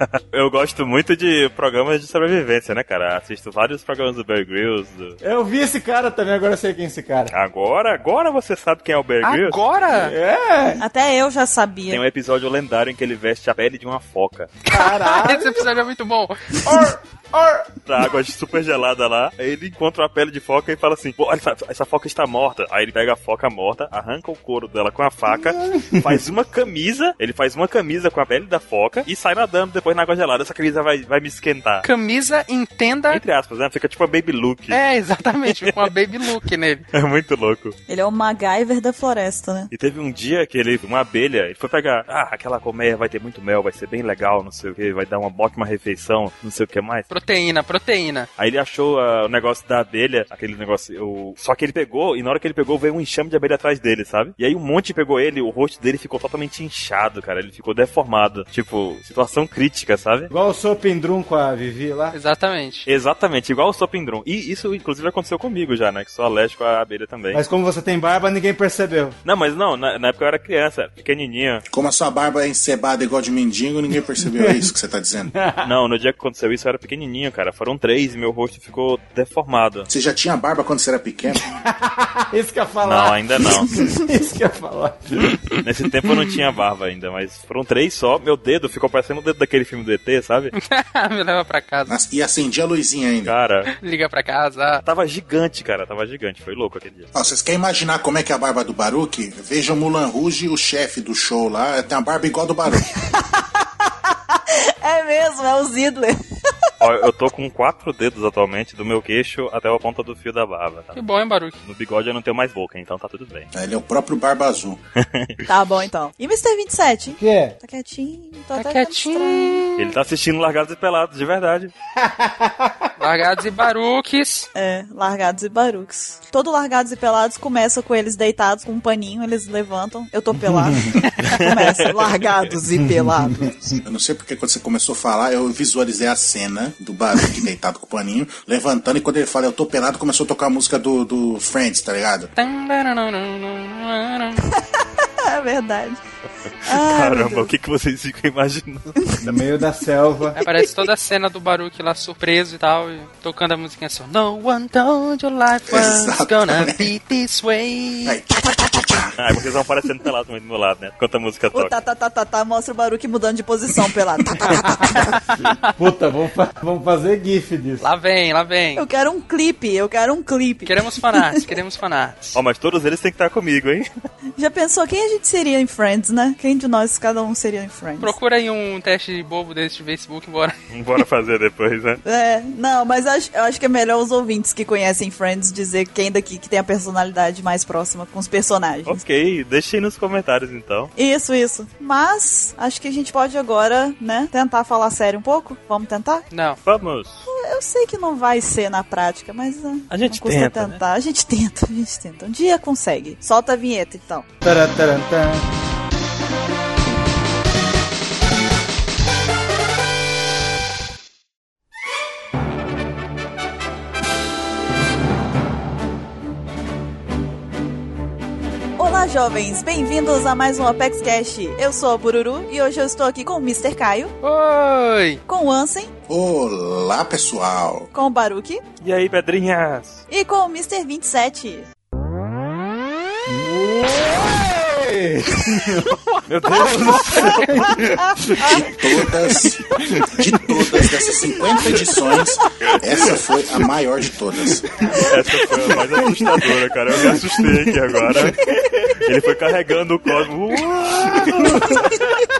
Eu gosto muito de programas de sobrevivência, né, cara? Assisto vários programas do Bear Grylls. Do... Eu vi esse cara também, agora eu sei quem é esse cara. Agora? Agora você sabe quem é o Bear Grylls? Agora? É! Até eu já sabia. Tem um episódio lendário em que ele veste a pele de uma foca. Caralho! Esse episódio é muito bom. Or, or. Tá água super gelada lá, aí ele encontra uma pele de foca e fala assim, "Pô, olha, essa, essa foca está morta. Aí ele pega a foca morta, arranca o couro dela com a faca, faz uma camisa, ele faz uma camisa com a pele da foca e sai nadando depois na água gelada. Essa camisa vai, vai me esquentar. Camisa, entenda. Entre aspas, né? Fica tipo a Baby Look. É, exatamente, com a Baby Look nele. É muito louco. Ele é o MacGyver da floresta, né? E teve um dia que ele, uma abelha, ele foi pegar, ah, aquela colmeia vai ter muito mel, vai ser bem legal, não sei o que, vai dar uma ótima refeição, não sei o que mais. Proteína, proteína. Aí ele achou ah, o negócio da abelha, aquele negócio, o... só que ele pegou, e na hora que ele pegou, veio um enxame de abelha atrás dele, sabe? E aí um monte pegou ele, o rosto dele ficou totalmente inchado, cara, ele ficou deformado. Tipo, situação crítica, sabe? Igual o Sopendrum com a Vivi lá. Exatamente. Exatamente, igual o Sopindrum. E isso, inclusive, aconteceu comigo já, né? Que sou alérgico à abelha também. Mas como você tem barba, ninguém percebeu. Não, mas não, na, na época eu era criança, pequenininha. Como a sua barba é encebada igual de mendigo, ninguém percebeu isso que você tá dizendo. Não, no dia que aconteceu isso eu era pequenininho, cara. Foram três e meu rosto ficou deformado. Você já tinha barba quando você era pequeno? Isso que eu ia falar. Não, ainda não. Isso que eu ia falar. Nesse tempo eu não tinha barba ainda, mas foram três só. Meu dedo ficou parecendo o dedo daquele filme do ET, sabe? Me leva pra casa. Nas- E acendi a luzinha ainda. Cara, Liga pra casa. tava gigante, cara. Tava gigante. Foi louco aquele dia. Ó, vocês querem imaginar como é que é a barba do Baruque? Vejam Mulan Rouge, o chefe do show lá, tem a barba igual a do Baruque. É mesmo, é o Zidler. Ó, eu tô com quatro dedos atualmente, do meu queixo até a ponta do fio da barba, tá? Que bom, hein, Baruch? No bigode eu não tenho mais boca, então tá tudo bem. Ele é o próprio Barba Azul. Tá bom, então. E Mr. 27, hein? Que é? Tá quietinho, tô Tá até quietinho. Ele tá assistindo Largados e Pelados, de verdade. Largados e Baruques. É, largados e baruques. Todo largados e pelados começa com eles deitados com um paninho, eles levantam. Eu tô pelado. começa, largados e pelados. Eu não sei porque quando você começou a falar, eu visualizei a cena do Baruque deitado com o paninho, levantando, e quando ele fala, eu tô pelado, começou a tocar a música do, do Friends, tá ligado? É verdade. Ai, Ah, meu Caramba, Deus. É, o que, que vocês ficam imaginando? No meio da selva. Aparece toda a cena do Baruch lá surpreso e tal, e tocando a musiquinha assim: No one told your life was gonna be this way. Aí, tchá, tchá, tchá, tchá, tchá. Ah, vocês vão parecendo pelados muito do meu lado, né? Enquanto a música O tá, toca. tá, tá, tá, tá, mostra o Baruque mudando de posição pelado. Tá, tá, tá, tá. Puta, vamos, fa- vamos fazer gif disso. Lá vem, lá vem. Eu quero um clipe, eu quero um clipe. Queremos fanarts, queremos fanarts. Ó, mas todos eles têm que estar comigo, hein? Já pensou quem a gente seria em Friends, né? Quem de nós, cada um seria em Friends? Procura aí um teste bobo desse de Facebook, bora. Bora fazer depois, né? É, não, mas acho- eu acho que é melhor os ouvintes que conhecem Friends dizer quem daqui que tem a personalidade mais próxima com os personagens. Ok, deixa aí nos comentários então. Isso, isso. Mas acho que a gente pode agora, né, tentar falar sério um pouco. Vamos tentar? Não. Vamos! Eu sei que não vai ser na prática, mas ah, A gente não custa tenta, né? tentar. A gente tenta, a gente tenta. Um dia consegue. Solta a vinheta então. Tarantarantã. Olá, jovens. Bem-vindos a mais um Apex Cash. Eu sou a Bururu e hoje eu estou aqui com o Mr. Caio, Oi! com o Ansem, Olá, pessoal. com o Baruki E aí, pedrinhas? e com o Mr. 27. Ei! Meu Deus do céu! Todas, de todas dessas 50 edições, essa foi a maior de todas. Essa foi a mais assustadora, cara. Eu me assustei aqui agora. Ele foi carregando o cosmo.